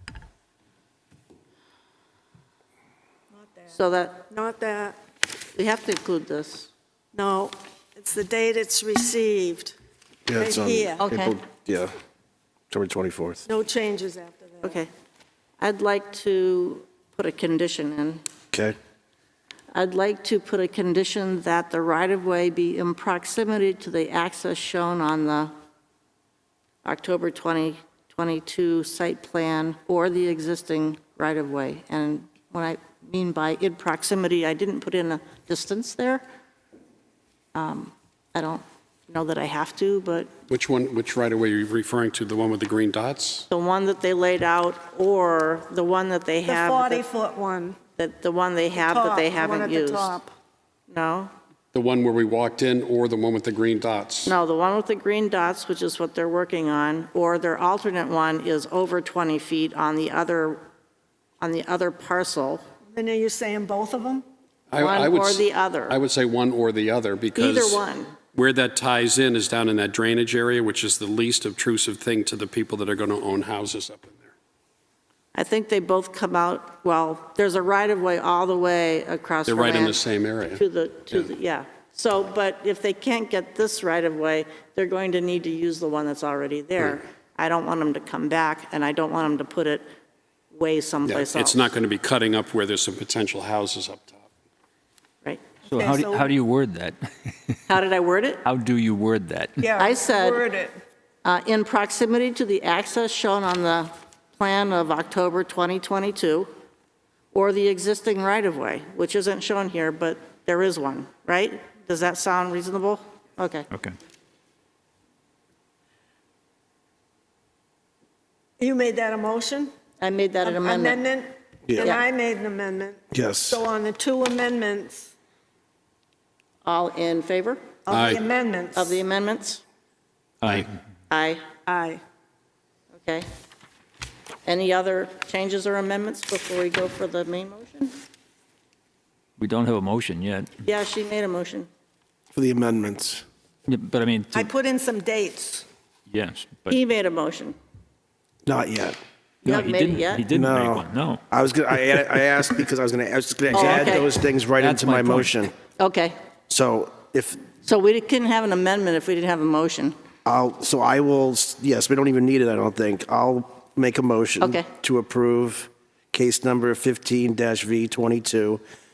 So that, Not that, we have to include this. no, it's the date it's received. Yeah, it's Right on here. Okay. April- Yeah, October 24th. No changes after that. Okay. I'd like to put a condition in. Okay, I'd like to put a condition that the right-of-way be in proximity to the access shown on the October 2022 site plan or the existing right-of-way. And what I mean by in proximity, I didn't put in a distance there. Um, I don't know that I have to, but Which one, which right-of-way are you referring to? The one with the green dots? the one that they laid out or the one that they The have. that- 40-foot one, that the one they have that top, they the one haven't at the used. top. No, The one where we walked in or the one with the green dots? no, the one with the green dots, which is what they're working on, or their alternate one is over 20 feet on the other, on the other parcel, And are you saying both of them? I- I one would or s- the other. I would say one or the other because. either one. Where that ties in is down in that drainage area, which is the least obtrusive thing to the people that are going to own houses up in there. I think they both come out, well, there's a right-of-way all the way across They're from right in the that same area. To the, to the, yeah. So, but if they can't get this right-of-way, they're going to need to use the one that's already there. I don't want them to come back, and I don't want them to put it way Yeah, someplace else. It's not going to be cutting up where there's some potential houses up top. Right. So Okay, how do, so- how do you word that? How did I word it? How do you word that? Yeah. I said- Word it. Uh, In proximity to the access shown on the plan of October 2022, or the existing right-of-way, which isn't shown here, but there is one, right? Does that sound reasonable? Okay. Okay. You made that a motion? I made that an amendment. And Yeah. I made an amendment. yes. So on the two amendments, All in favor of Aye. the amendments. of the amendments? Aye. Aye. Aye. Okay. Any other changes or amendments before we go for the main motion? We don't have a motion yet, Yeah, she made a motion. For the amendments. Yeah, but I mean, to- I put in some dates. yes, but He made a motion. Not yet. You no, haven't he made it didn't, yet? he didn't No. make one, no. I was gonna, I, add- I asked because I was gonna, I was just gonna Oh, add okay. those things right That's into my my point. motion. Okay. So if, So we couldn't have an amendment if we didn't have a motion. I'll, so I will, s- yes, we don't even need it, I don't think. I'll make a motion Okay. to approve case number 15-V22,